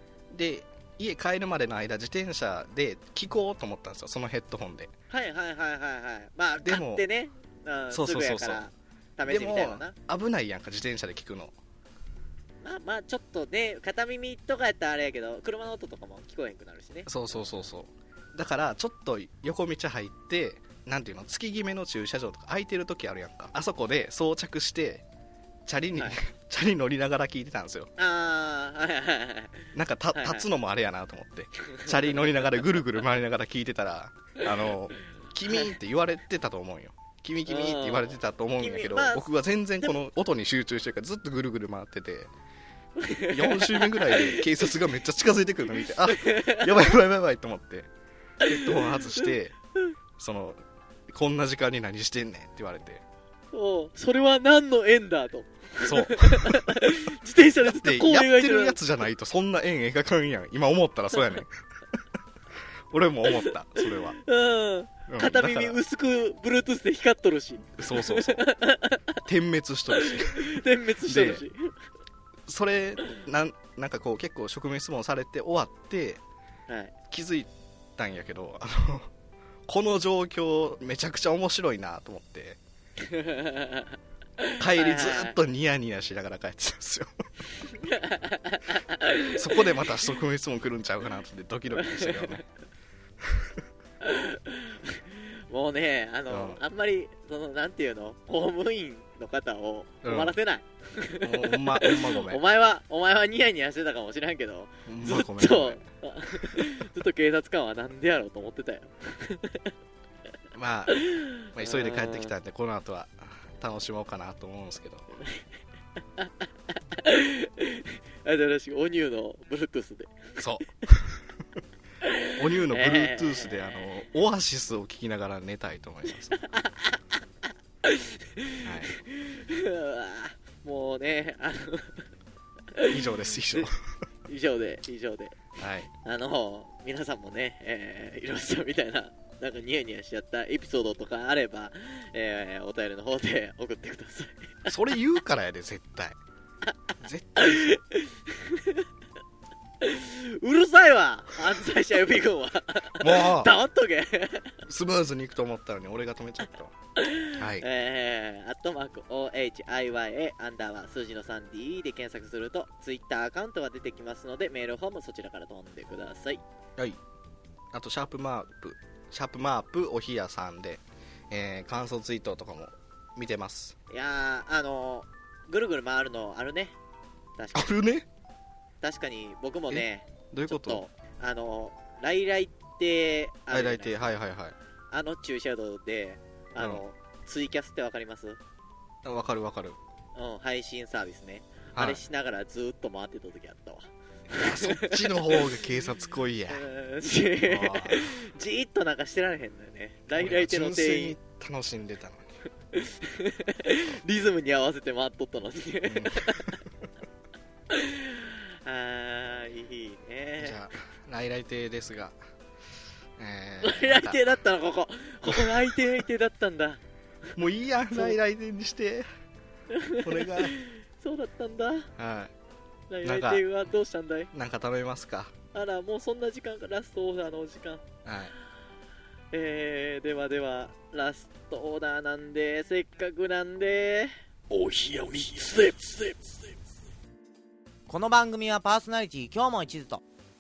で家帰るまでの間自転車で聞こうと思ったんですよそのヘッドホンではいはいはいはいはいまあでも買ってね、うん、そうそうそうすそうぐやから試してみたいわな危ないやんか自転車で聞くのまあまあちょっとね片耳とかやったらあれやけど車の音とかも聞こえんくなるしねそうそうそうそうだからちょっと横道入ってなんていうの月決めの駐車場とか空いてる時あるやんかあそこで装着してチャリに、はい チャリ乗りながら聞いてたんですよああはいはいはいはいなんかたはいはい立つのもあれやなと思って、チャリ乗りながらぐるぐる回りながら聞いてたら「あの君」って言われてたと思うんよ「君君」って言われてたと思うんだけど、君まあ僕は全然この音に集中してるからずっとぐるぐる回ってて4周目ぐらいで警察がめっちゃ近づいてくるの見て「あやばいやばいやばいやばい」と思ってヘッドホン外してその「こんな時間に何してんねん」って言われておうそれは何の縁だとそう自転車でずっとでこうや描っいててるるやつじゃないとそんな円描かんやん今思ったらそうやねん 俺も思ったそれは、うんうん片だ耳から薄く Bluetooth で光っとる しそうそうそう点滅しとるし点滅しとるしそれなんなんかこう結構職務質問されて終わってはい気づいたんやけどあのこの状況めちゃくちゃ面白いなと思って帰りずっとニヤニヤしながら帰ってたんです よそこでまた職務質問来るんちゃうかなってドキドキでしたけどねもうねあの、うんあんまりそのなんていうの公務員の方を困らせない、もうほんまほんまごめんお前はお前はニヤニヤしてたかもしれんけどほんずまっと、ごめんごめん ずっと警察官はなんでやろうと思ってたよまあ、まあ急いで帰ってきたんでこの後は楽しもうかなと思うんですけどあれらしくお乳の Bluetooth でそう お乳の Bluetooth で、えあのオアシスを聞きながら寝たいと思います、はい、うわぁもうねあの以上です以上以上で以上ではいあの皆さんもね、えー、いろさんみたいな、なんかニヤニヤしちゃったエピソードとかあれば、えーお便りの方で 送ってください。それ言うからやで絶対絶対うるさいわ犯罪者予備軍はもう黙っとけスムーズにいくと思ったのに俺が止めちゃったわはいえー、アットマーク OHIYA アンダーは数字の 3D で検索すると、Twitter アカウントが出てきますので、メールフォームそちらから飛んでください。はいあとシャープマープシャープマープおひやさんで、えー感想ツイートとかも見てますいやー、あのぐるぐる回るのあるね。確かあに、るね確かに僕もね、どういうちょこっとと、あの来来ってあはいるじゃなはいいはいはいはいあの駐車道で、あの、ツイキャスってわかりますあわかるわかるうん、配信サービスね。あはれいしながらずーっと回ってた時あったわ。あそっちの方が警察 来いやうんじ じーっとなんかしてられへんのよね大々手の純粋店に員楽しんでたのにリズムに合わせて回っとったのにうん あーいいねじゃあ、来来亭ですが、えー来亭だったのここここ来亭来亭だったんだまたもういいや、う来来亭にして、お願い。そうだったんだは来なん来か亭はどうしたんだいい、なんか食べますか。あらもうそんな時間かラストオーダーのお時間はい、えー、ではではラストオーダーなんでせっかくなんでおひやみせこの番組はパーソナリティ今日も一途と